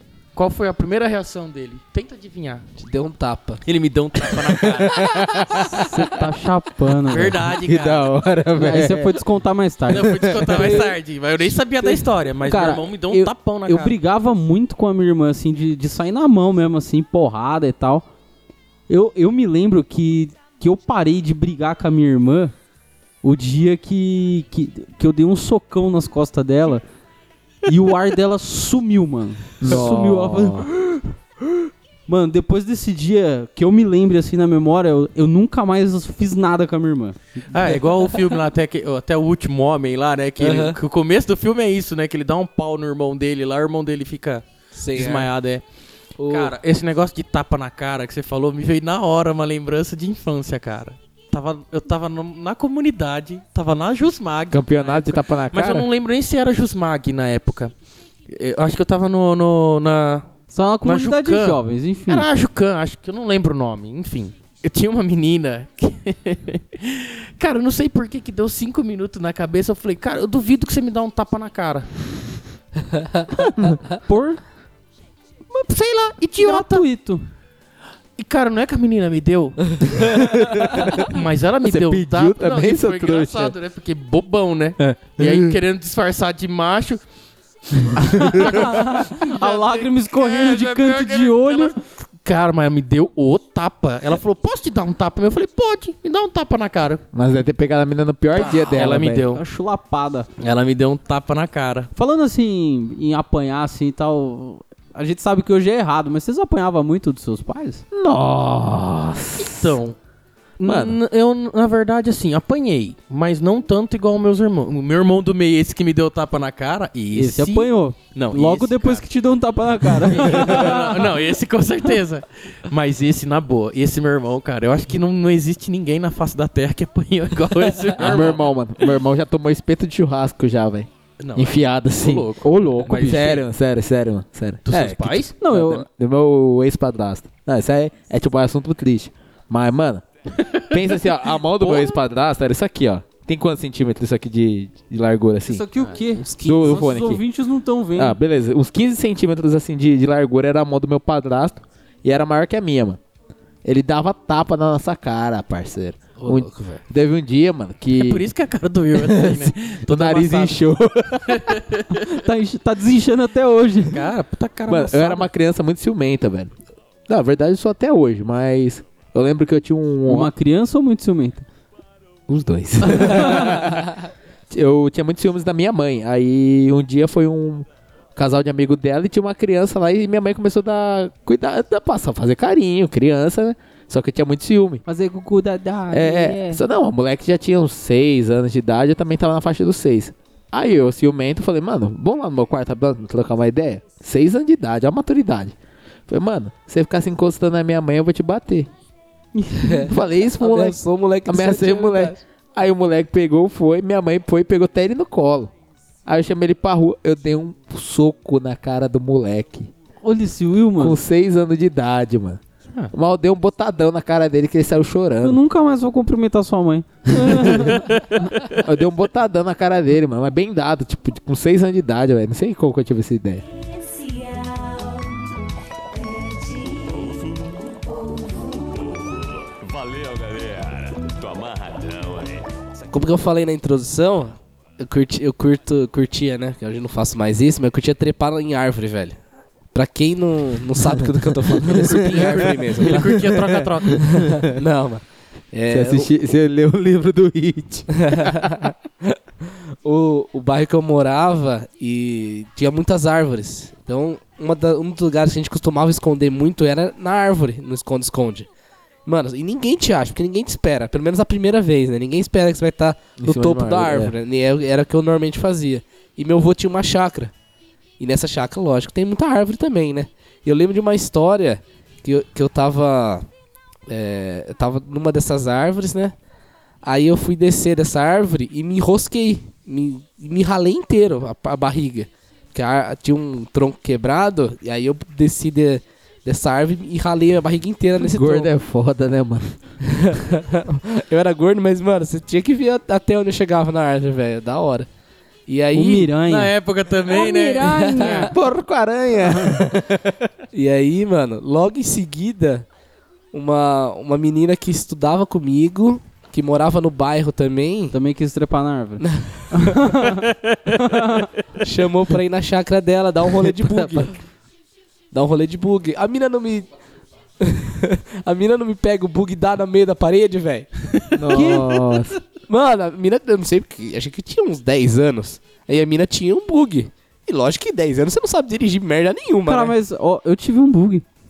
Qual foi a primeira reação dele? Tenta adivinhar. Te deu um tapa. Ele me deu um tapa na cara. Você tá chapando, velho. Verdade, Que cara. da hora, velho. Aí você foi descontar mais tarde. é. Não, eu fui te contar mais tarde. Mas eu nem sabia da história, mas Cara, meu irmão me deu um eu- tapão na eu cara. brigava muito com a minha irmã, assim, de, de sair na mão mesmo, assim, porrada e tal. Eu, eu me lembro que, que eu parei de brigar com a minha irmã o dia que, que, que eu dei um socão nas costas dela e o ar dela sumiu, mano. Sumiu. Ela falou, Mano, depois desse dia que eu me lembre assim na memória, eu, eu nunca mais fiz nada com a minha irmã. Ah, é igual o filme lá, até, que- até o último homem lá, né? Que, ele- Aham. que o começo do filme é isso, né? Que ele dá um pau no irmão dele lá, o irmão dele fica Sem desmaiado, é. ar. O- Cara, esse negócio de tapa na cara que você falou me veio na hora uma lembrança de infância, cara. Tava, eu tava no- na comunidade, tava na Jusmag. Campeonato de tapa na Mas eu Então, cara. não lembro nem se era Jusmag na época. Eu acho que eu tava no. no- na... Só uma comunidade de Jucan. jovens, enfim. Era a Jucan, acho que eu não lembro o nome, enfim. Eu tinha uma menina. que- cara, eu não sei por que, que deu cinco minutos na cabeça. Eu falei, cara, eu duvido que você me dá um tapa na cara. por Mas, Sei Ah, lá, idiota. gratuito. E, cara, não é que a menina me deu. mas ela me Você deu um pediu tapa. também, não, isso seu foi trouxa? É. engraçado, né? Porque bobão, né? E aí, querendo disfarçar de macho. A lágrima escorrendo É, de já canto pior que de ela- olho. ela- Cara, mas me deu o tapa. Ela falou, posso te dar um tapa? Eu falei, pode, me dá um tapa na cara. Mas deve ter pegado a menina no pior dia dela. ela me velho. deu. É Uma chulapada. Ela me deu um tapa na cara. Falando assim, em apanhar assim e tal, a gente sabe que hoje é errado, mas vocês apanhavam muito dos seus pais? Nossa. Então, Mano. mano, eu na verdade assim, apanhei, mas não tanto igual meus irmãos. O meu irmão do meio, esse que me deu o tapa na cara, e esse, Esse apanhou. Não, Logo esse, depois cara. que te deu um tapa na cara. não, não, esse com certeza. Mas esse na boa, esse meu irmão, cara, eu acho que não, não existe ninguém na face da terra que apanhou igual esse meu Ah, irmão. meu irmão, mano. Meu irmão já tomou espeto de churrasco já, velho. Não, Enfiado assim. louco. Ô, louco, Mas bicho. é- Sério, sério, sério, mano. Sério. dos É, seus que- pais? Não, eu. Do, do meu ex-padrasto. Não, isso aí é tipo um assunto triste. Mas, mano, pensa assim, ó. A mão do meu ex-padrasto era isso aqui, ó. Tem quantos centímetros isso aqui de, de largura, assim? Isso aqui o quê? É, Os do Nossos fone aqui. ouvintes não estão vendo. Ah, beleza. Uns 15 centímetros, assim, de, de largura era a mão do meu padrasto. E era maior que a minha, mano. Ele dava tapa na nossa cara, parceiro. Ô, Um- louco, velho. teve um dia, mano, que... É por isso que a cara do Will é assim, né? o nariz amassado. inchou. tá, enche- tá desinchando até hoje. Cara, puta cara Mano, eu amassada. era uma criança muito ciumenta, velho. Na verdade, eu sou até hoje, mas... Eu lembro que eu tinha um... Uma criança ou muito ciumenta? Os dois. eu tinha muitos ciúmes da minha mãe. Aí um dia foi um casal de amigo dela e tinha uma criança lá e minha mãe começou a dar cuidado, a passar, fazer carinho, criança, né? Só que eu tinha muito ciúme. Fazer com o cu da da- É, é. Só, não, o moleque já tinha uns 6 anos de idade, eu também tava na faixa dos 6. Aí eu, ciumento, falei, mano, vamos lá no meu quarto pra trocar uma ideia? 6 anos de idade, olha a maturidade. Falei, mano, se você ficar se encostando na minha mãe, eu vou te bater. falei isso pro moleque. Ameaçou o moleque de Ameacei sete o Tá assim, moleque. anos de idade. Aí o moleque pegou, foi, minha mãe foi, pegou até ele no colo. Aí eu chamei ele pra rua, eu dei um soco na cara do moleque. Olha esse Will, mano. Com seis anos de idade, mano. Ah. Mal dei um botadão na cara dele que ele saiu Eu chorando. nunca mais vou cumprimentar sua mãe. Eu dei um botadão na cara dele, mano. Mas bem dado, tipo, de- com seis anos de idade, velho. Não sei como que eu tive essa ideia. É Valeu, galera. Tô amarradão aí. Como que eu falei na introdução, eu, curti, eu curto, curtia, né? Que hoje eu não faço mais isso, mas eu curtia trepar em árvore, velho. Pra quem não, não sabe do que eu tô falando, eu subi em árvore mesmo, Ele tá? curtia troca-troca. Não, mano. É, você, assisti, você leu o livro do Hit. o, o bairro que eu morava e tinha muitas árvores. Então, uma da- um dos lugares que a gente costumava esconder muito era na árvore, no esconde-esconde. Mano, e ninguém te acha, porque ninguém te espera. Pelo menos a primeira vez, né? Ninguém espera que você vai estar cima no de topo uma da árvore, árvore. né? E é- Era o que eu normalmente fazia. E meu avô tinha uma chácara. E nessa chácara, lógico, tem muita árvore também, né? E eu lembro de uma história que eu, que eu tava. é, eu tava numa dessas árvores, né? Aí eu fui descer dessa árvore e me enrosquei. Me, me ralei inteiro a, a barriga. Porque a ar- tinha um tronco quebrado. E aí eu desci de- dessa árvore e ralei a barriga inteira nesse Gordo tronco. é foda, né, mano? eu era gordo, mas, mano, você tinha que ver a- até onde eu chegava na árvore, velho. Da hora. E aí. o Miranha. Na época também, né? Porco-aranha! E aí, mano, logo em seguida, uma, uma menina que estudava comigo, que morava no bairro também, Também quis trepar na árvore. chamou pra ir na chácara dela, dar um rolê de bug. dar um rolê de bug. A mina não me. a mina não me pega o bug e dá no meio da parede, velho. Nossa. Mano, a mina, eu não sei porque, achei que eu tinha uns 10 anos. Aí a mina tinha um bug. E lógico que 10 anos você não sabe dirigir merda nenhuma. Cara, né? mas ó, eu tive um bug.